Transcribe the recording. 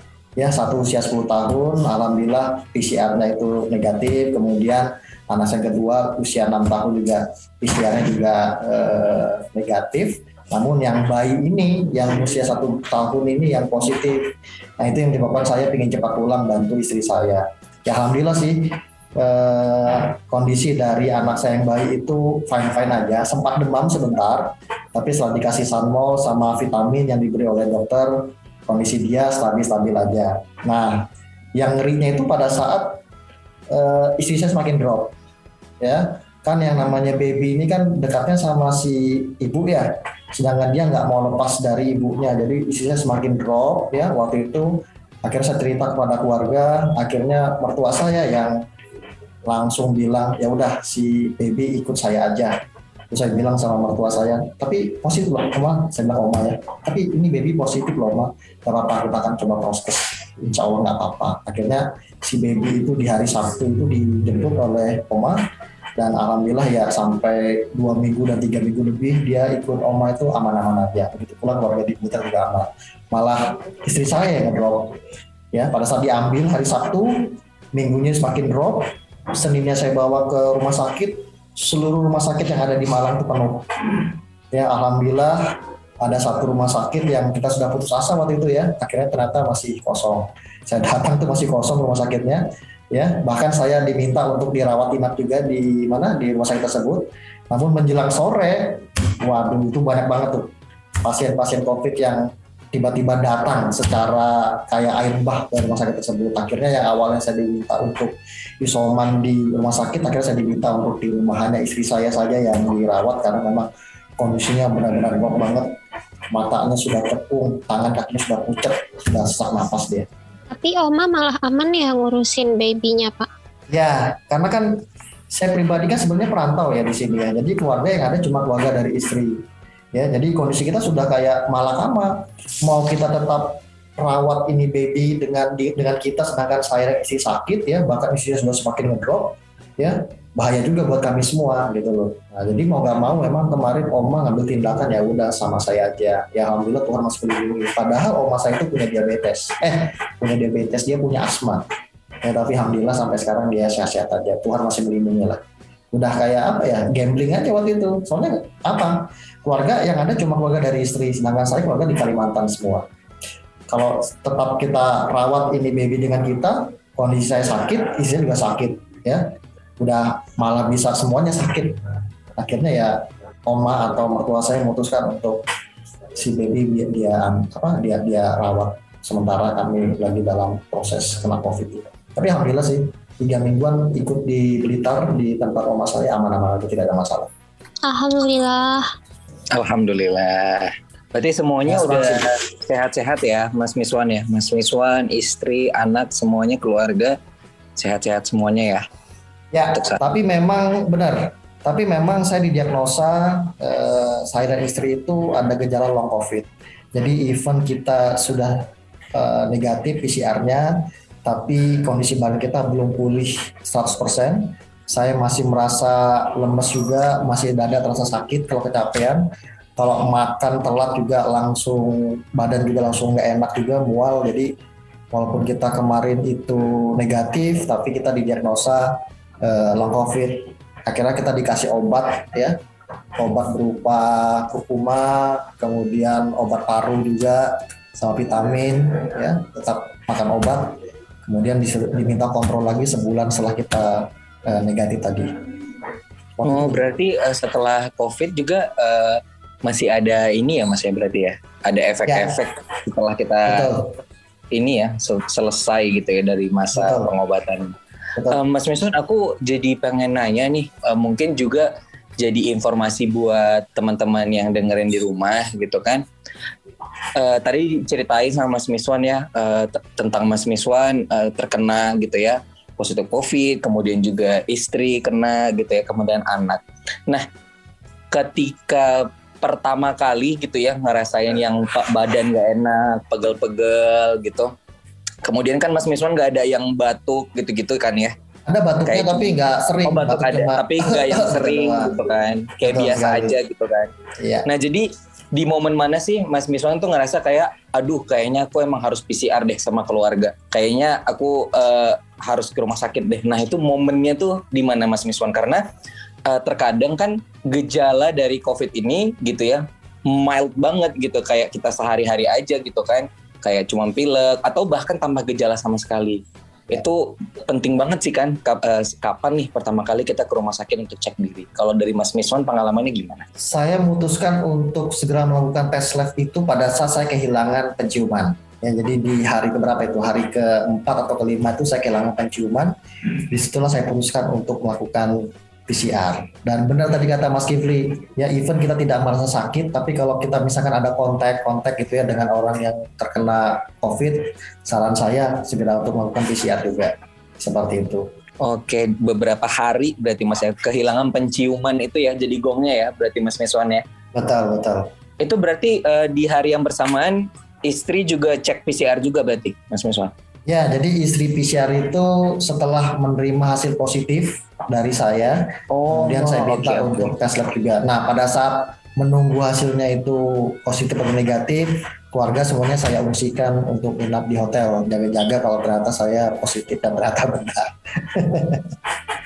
Ya satu usia 10 tahun, alhamdulillah PCR-nya itu negatif. Kemudian anak saya kedua usia 6 tahun juga PCR-nya juga eh, negatif. Namun yang bayi ini, yang usia satu tahun ini yang positif. Nah itu yang menyebabkan saya ingin cepat pulang bantu istri saya. Ya alhamdulillah sih eh, kondisi dari anak saya yang bayi itu fine fine aja. Sempat demam sebentar, tapi setelah dikasih sunmol sama vitamin yang diberi oleh dokter, kondisi dia stabil stabil aja. Nah yang ngerinya itu pada saat eh, istri saya semakin drop, ya. Kan yang namanya baby ini kan dekatnya sama si ibu ya sedangkan dia nggak mau lepas dari ibunya. Jadi isinya semakin drop ya waktu itu. Akhirnya saya cerita kepada keluarga akhirnya mertua saya yang langsung bilang ya udah si baby ikut saya aja Saya bilang sama mertua saya, tapi positif loh, oma. Saya bilang oma ya. Tapi ini baby positif loh, oma. Gak apa-apa, kita akan coba proses. Insya Allah nggak apa-apa. Akhirnya si baby itu di hari Sabtu itu dijemput oleh oma dan alhamdulillah ya sampai dua minggu dan tiga minggu lebih dia ikut oma itu aman-aman aja begitu pula keluarga di Blitar juga aman malah istri saya yang ngedrop ya pada saat diambil hari Sabtu minggunya semakin drop Seninnya saya bawa ke rumah sakit seluruh rumah sakit yang ada di Malang itu penuh. Ya alhamdulillah ada satu rumah sakit yang kita sudah putus asa waktu itu ya. Akhirnya ternyata masih kosong. Saya datang tuh masih kosong rumah sakitnya. Ya bahkan saya diminta untuk dirawat inap juga di mana? Di rumah sakit tersebut. Namun menjelang sore waduh itu banyak banget tuh. Pasien-pasien covid yang tiba-tiba datang secara kayak air bah ke rumah sakit tersebut akhirnya yang awalnya saya diminta untuk isoman di rumah sakit akhirnya saya diminta untuk di rumah hanya istri saya saja yang dirawat karena memang kondisinya benar-benar drop banget matanya sudah tepung tangan kakinya sudah pucat sudah sesak nafas dia Tapi Oma malah aman ya ngurusin babynya Pak. Ya, karena kan saya pribadi kan sebenarnya perantau ya di sini ya. Jadi keluarga yang ada cuma keluarga dari istri. Ya, jadi kondisi kita sudah kayak malakama. Mau kita tetap rawat ini baby dengan di- dengan kita sedangkan saya istri sakit ya, bahkan istrinya sudah semakin ngedrop ya. Bahaya juga buat kami semua gitu loh. Nah, jadi mau nggak mau memang kemarin Oma ngambil tindakan ya udah sama saya aja. Ya alhamdulillah Tuhan masih melindungi. Padahal Oma saya itu punya diabetes. Eh, punya diabetes, dia punya asma. Ya, tapi alhamdulillah sampai sekarang dia sehat-sehat aja. Tuhan masih melindungi lah. Udah kayak apa ya, gambling aja waktu itu. Soalnya apa? Keluarga yang ada cuma keluarga dari istri, sedangkan saya keluarga di Kalimantan semua. Kalau tetap kita rawat ini baby dengan kita, kondisi saya sakit, istrinya juga sakit, ya. Udah malah bisa semuanya sakit. Akhirnya ya oma atau mertua saya memutuskan untuk si baby dia, dia apa dia dia rawat sementara kami lagi dalam proses kena covid. Tapi alhamdulillah sih tiga mingguan ikut di Blitar di tempat oma saya aman-aman aja tidak ada masalah. Alhamdulillah. Alhamdulillah. Berarti semuanya Mas udah sehat-sehat ya, Mas Miswan ya, Mas Miswan, istri, anak, semuanya keluarga sehat-sehat semuanya ya. Ya, tapi memang benar. Tapi memang saya didiagnosa eh, saya dan istri itu ada gejala long covid. Jadi even kita sudah eh, negatif PCR-nya, tapi kondisi badan kita belum pulih 100%. Saya masih merasa lemes juga, masih dada terasa sakit kalau kecapean. Kalau makan telat juga langsung badan juga langsung nggak enak juga mual. Jadi walaupun kita kemarin itu negatif, tapi kita didiagnosa eh, long covid akhirnya kita dikasih obat ya obat berupa kurkuma kemudian obat paru juga sama vitamin ya tetap makan obat kemudian diminta kontrol lagi sebulan setelah kita eh, negatif tadi Oh, berarti eh, setelah COVID juga eh, masih ada ini ya Mas ya berarti ya. Ada efek-efek setelah kita betul ini ya sel- selesai gitu ya dari masa Betul. pengobatan. betul Eh, Mas Misun, aku jadi pengen nanya nih, eh, mungkin juga jadi informasi buat teman-teman yang dengerin di rumah gitu kan. Eh, tadi ceritain sama Mas Miswan ya t- tentang Mas Miswan eh, terkena gitu ya positif COVID, kemudian juga istri kena gitu ya, kemudian anak. Nah, ketika pertama kali gitu ya ngerasain yang badan gak enak, pegel-pegel gitu. Kemudian kan Mas Miswan gak ada yang batuk gitu-gitu kan ya. ada batuknya Kayak- tapi nggak sering Oh batuk ada, cuma- tapi nggak yang sering gitu kan. Kayak Betul biasa sekali. aja gitu kan. Iya. Nah jadi di momen mana sih Mas Miswan tuh ngerasa kayak, aduh kayaknya aku emang harus PCR deh sama keluarga. Kayaknya aku eh, harus ke rumah sakit deh. Nah itu momennya tuh di mana Mas Miswan? Karena eh, terkadang kan gejala dari COVID ini gitu ya, mild banget gitu. Kayak kita sehari-hari aja gitu kan. Kayak cuma pilek atau bahkan tanpa gejala sama sekali. Itu penting banget sih kan eh, kapan nih pertama kali kita ke rumah sakit untuk cek diri. Kalau dari Mas Miswan pengalamannya gimana? saya memutuskan untuk segera melakukan tes lab itu pada saat saya kehilangan penciuman. Ya, jadi di hari keberapa itu hari keempat atau kelima itu saya kehilangan penciuman. Di situlah saya putuskan untuk melakukan PCR. Dan benar tadi kata Mas Kifli, ya even kita tidak merasa sakit, tapi kalau kita misalkan ada kontak-kontak gitu ya dengan orang yang terkena COVID, saran saya segera untuk melakukan PCR juga. Seperti itu. Oke, beberapa hari berarti Mas ya kehilangan penciuman itu ya jadi gongnya ya berarti Mas Miswan ya. Betul, betul. Itu berarti eh, di hari yang bersamaan istri juga cek PCR juga berarti Mas Miswan. Ya, jadi istri PCR itu setelah menerima hasil positif dari saya, Oh, kemudian saya minta untuk tes lab juga. Nah, pada saat menunggu hasilnya itu positif atau negatif, keluarga semuanya saya ungsikan untuk inap di hotel, jaga-jaga kalau ternyata saya positif dan ternyata benar.